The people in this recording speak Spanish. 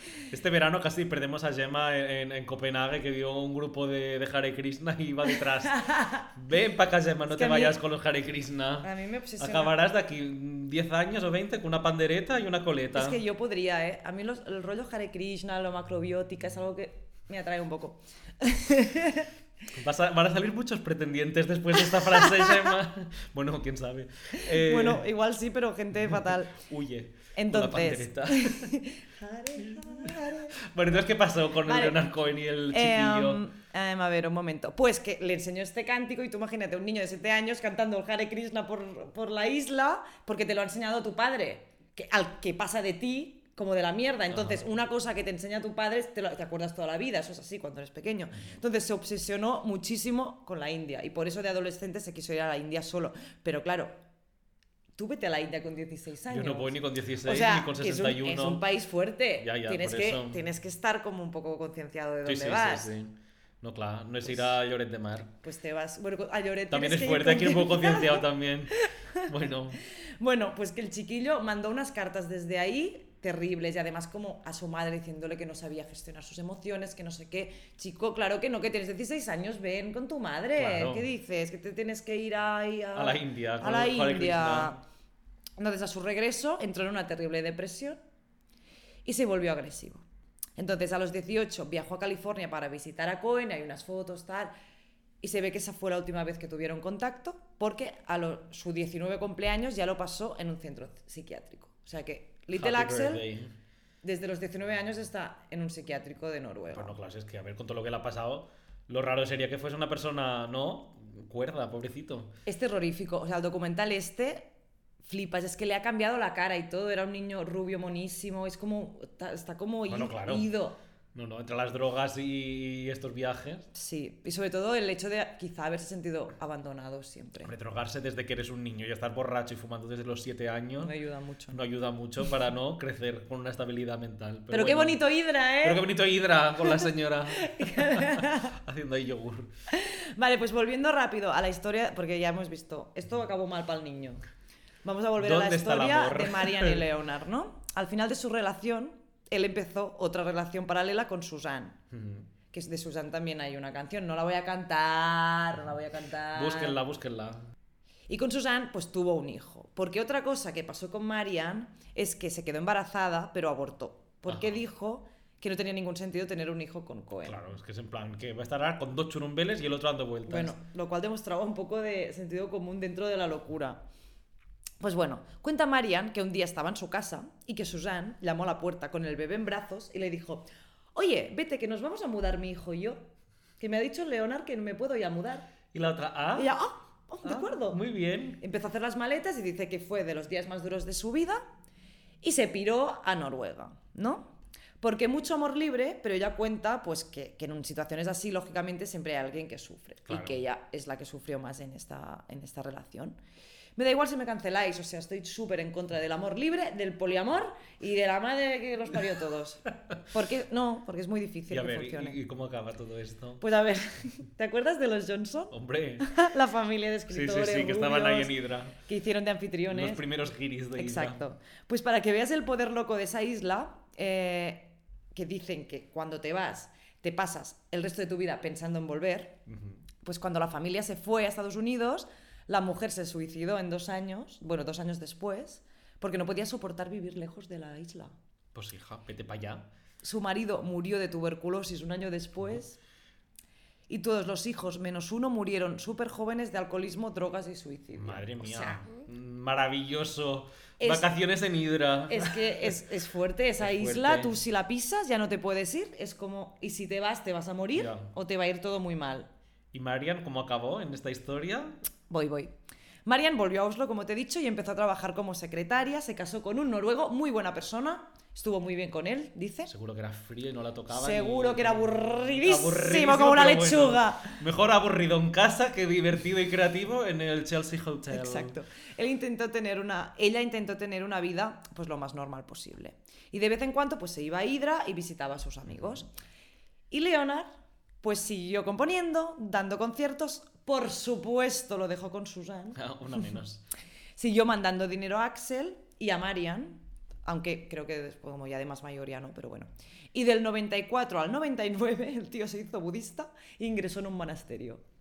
Este verano casi perdemos a Gemma en, en Copenhague, que vio un grupo de, de Hare Krishna y iba detrás. Ven para acá, Gemma, no Es que te a mí- vayas con los Hare A Krishna. mí me obsesiona. Acabarás de aquí 10 años o 20 con una pandereta y una coleta. Es que yo podría, ¿eh? A mí los- el rollo Hare Krishna, lo macrobiótica, es algo que me atrae un poco. Vas a- van a salir muchos pretendientes después de esta frase, Gemma. Bueno, quién sabe. Eh, Bueno, igual sí, pero gente fatal. Huye. Entonces- Con la pandereta. Bueno, entonces, ¿qué pasó con Vale. el Leonard Cohen y el Eh, chiquillo? um, em, a ver, un momento. Pues que le enseñó este cántico y tú imagínate un niño de 7 años cantando el Hare Krishna por, por la isla porque te lo ha enseñado tu padre, que, al que pasa de ti como de la mierda. Entonces, una cosa que te enseña tu padre te, lo- te acuerdas toda la vida, eso es así cuando eres pequeño. Entonces se obsesionó muchísimo con la India y por eso de adolescente se quiso ir a la India solo. Pero claro, tú vete a la India con 16 Yo años. no voy ni con 16 O sea, ni con que es un- 61. es, un, país fuerte. Ya, ya, tienes, por que, eso. tienes que estar como un poco concienciado de Sí, dónde sí, sí, vas. sí. No, claro, no es ir a Lloret de Mar. Pues te vas. Bueno, a Lloret También tienes es que ir fuerte, aquí un poco concienciado. concienciado también. Bueno, Bueno, pues que el chiquillo mandó unas cartas desde ahí terribles y además como a su madre diciéndole que no sabía gestionar sus emociones, que no sé qué. Chico, claro que no, que tienes 16 años, ven con tu madre. Claro. ¿Qué dices? Que te tienes que ir ahí a, A la India, A con la Hare India. Krishna. Entonces, a su regreso, entró en una terrible depresión y se volvió agresivo. Entonces, a los 18 viajó a California para visitar a Cohen, hay unas fotos, tal, y se ve que esa fue la última vez que tuvieron contacto, porque a lo- su 19 cumpleaños ya lo pasó en un centro psiquiátrico. O sea que Little Happy Axel, birthday. desde los 19 años, está en un psiquiátrico de Noruega. Pues Bueno, claro, si es que a ver con todo lo que le ha pasado, Lo raro sería que fuese una persona, no, cuerda, pobrecito. Es terrorífico. O sea, el documental este, flipas, es que le ha cambiado la cara y todo. Era un niño rubio, monísimo. Es como, está, está como Bueno, ido- claro. ido. No, no, entre las drogas y estos viajes. Sí, y sobre todo el hecho de quizá haberse sentido abandonado siempre. Hombre, drogarse desde que eres un niño y estar borracho y fumando desde los 7 años Me ayuda mucho. no ayuda mucho para no crecer con una estabilidad mental. pero qué bueno. bonito Hydra, ¿eh? Pero qué bonito Hidra con la señora haciendo ahí yogur. Vale, pues volviendo rápido a la historia, porque ya hemos visto, esto acabó mal para el niño. Vamos a volver a la ¿Dónde está el historia amor? de Marianne y Leonard, ¿no? Al final de su relación, él empezó otra relación paralela con Suzanne. Mm. Que es- de Suzanne también hay una canción, no la voy a cantar, no la voy a cantar. Búsquenla, búsquenla. Y con Suzanne, pues tuvo un hijo. Porque otra cosa que pasó con Marianne es que se quedó embarazada, pero abortó. Porque Ajá. dijo que no tenía ningún sentido tener un hijo con Cohen. Claro, es que es en plan que va a estar ahora con dos churumbeles y el otro dando vueltas. Bueno, lo cual demostraba un poco de sentido común dentro de la locura. Pues bueno, cuenta Marian que un día estaba en su casa y que Suzanne llamó a la puerta con el bebé en brazos y le dijo, oye, vete, que nos vamos a mudar mi hijo y yo, que me ha dicho Leonard que me puedo ya mudar. Y la otra, ah, Y ella, ah, ah, de ah, acuerdo. Muy bien. Empezó a hacer las maletas y dice que fue de los días más duros de su vida y se piró a Noruega, ¿no? Porque mucho amor libre, pero ella cuenta pues que, que en situaciones así, lógicamente, siempre hay alguien que sufre Claro. y que ella es la que sufrió más en esta, en esta relación. Me da igual si me canceláis, o sea, estoy súper en contra del amor libre, del poliamor y de la madre que los parió todos. Porque no, porque es muy difícil Y a que ver, funcione. ¿y, y cómo acaba todo esto? Pues a ver, ¿te acuerdas de los Johnson? Hombre, la familia de sí, escritores sí, sí, que estaban ahí rubios en Hidra. que hicieron de Los anfitriones. primeros giris de Hidra. Exacto. Pues para que veas el poder loco de esa isla, eh, que dicen que cuando te vas, te pasas el resto de tu vida pensando en volver, Ujú. pues cuando la familia se fue a Estados Unidos, la mujer se suicidó en dos años, bueno, dos años después, porque no podía soportar vivir lejos de la isla. Pues hija, vete para allá. Su marido murió de tuberculosis un año después. Y todos los hijos, menos uno, murieron súper jóvenes de alcoholismo, drogas y suicidio. Madre O mía. sea, Maravilloso. Es- Vacaciones en Hidra. Es que es, es fuerte esa Es isla, fuerte. tú si la pisas ya no te puedes ir, es como, y si te vas te vas a morir Ya. o te va a ir todo muy mal. ¿Y Marian cómo acabó en esta historia? Voy, voy. Marian volvió a Oslo, como te he dicho, y empezó a trabajar como secretaria, se casó con un noruego, muy buena persona, estuvo muy bien con él, dice. Seguro que era frío y no la tocaba. Seguro ni- que era aburridísimo, Aburridísimo, como una pero bueno. lechuga. mejor aburrido en casa que divertido y creativo en el Chelsea Hotel. Exacto. Él intentó tener una, ella intentó tener una vida pues lo más normal posible. Y de vez en cuando pues se iba a Hydra y visitaba a sus amigos. Y Leonard pues siguió componiendo, dando conciertos, por supuesto lo dejó con Susan. Ah, Una menos. Siguió mandando dinero a Axel y a Marian, aunque creo que después como ya de más mayoría no, pero bueno. Y del 94 al 99 el tío se hizo budista e ingresó en un monasterio.